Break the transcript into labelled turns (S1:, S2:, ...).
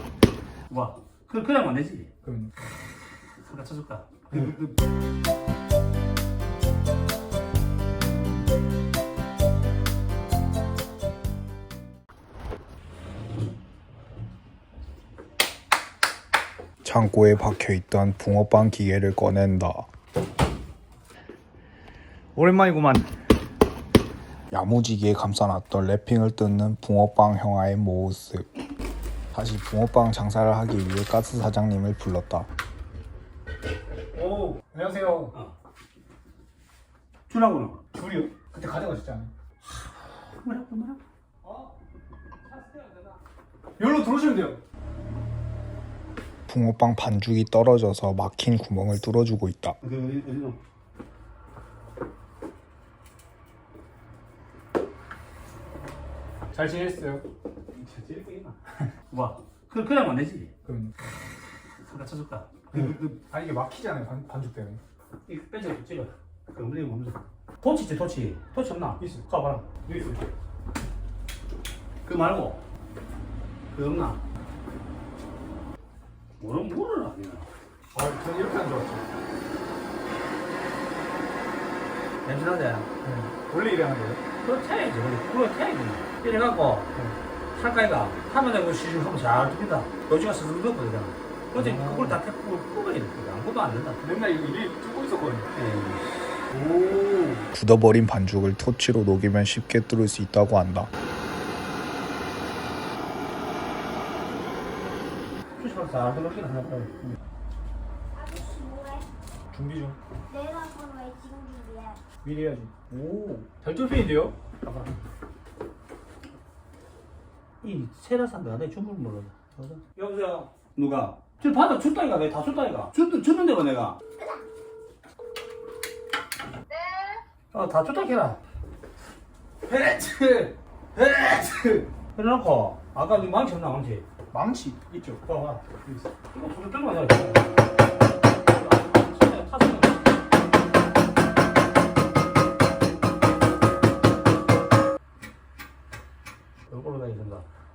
S1: 와, 그 그냥 안 되지.
S2: 그럼
S1: 잠깐 쳐줄까?
S3: 창고에 박혀있던 붕어빵 기계를 꺼낸다.
S2: 오랜만이구만.
S3: 야무지게 감싸놨던 랩핑을 뜯는 붕어빵 형아의 모습. 다시 붕어빵 장사를 하기 위해 가스 사장님을 불렀다.
S2: 오 안녕하세요.
S1: 주라고는.
S2: 둘이요? 그때 가져가셨잖아요.
S1: 뭐라고 뭐라고?
S2: 여기로 들어오시면 돼요.
S3: 붕어빵 반죽이 떨어져서 막힌 구멍을 뚫어주고 있다.
S1: 그 어디 어디로?
S2: 잘 지냈어요?
S1: 와, 그 그냥 안 되지.
S2: 그럼
S1: 잠깐 쳐줄까?
S2: 아니 이게 막히잖아요 반, 반죽 때문에.
S1: 이 빼줘, 찍어. 그 움직임 멈춰. 토치 있지, 토치. 토치 없나?
S2: 있어.
S1: 가봐라.
S2: 여기 있어요.
S1: 그 말고 그 없나? 뭐는 뭐를 아니야?
S2: 아 저는 이렇게 안 좋았죠.
S1: 냄새나지?
S2: 네. 원래 이래 하는 거예요?
S1: 그거 태야지, 원래 그거 태야지. 이래갖고 상가이가 하면 되고 시중 하면 잘 듭니다. 요즘은 스스로 넣거든. 어제 그걸 다 태고 뽑아야 되거든. 아무것도 안 된다.
S2: 맨날 이거 이게 뚫고 있었거든요.
S1: 오.
S3: 굳어버린 반죽을 토치로 녹이면 쉽게 뚫을 수 있다고 한다.
S1: 수시로 잘 들어오긴 하나 봐.
S4: 아저씨 뭐해?
S2: 준비 중.
S4: 내일 한번 왜 지금 준비해?
S2: 미리 해야지. 오. 잘 뚫히는데요?
S1: 봐봐. 이 세라산다. 내 주문 몰라. 여보세요. 누가? 저 받아 줬다니까 내가 다 줬다니까. 줬 줬는데가 내가. 네. 어다 줬다 캐라. 헤레츠 헤레츠. 해놓고 아까 네 망치 없나 망치?
S2: 망치 있죠.
S1: 봐봐. 이거 손을 들고 가자.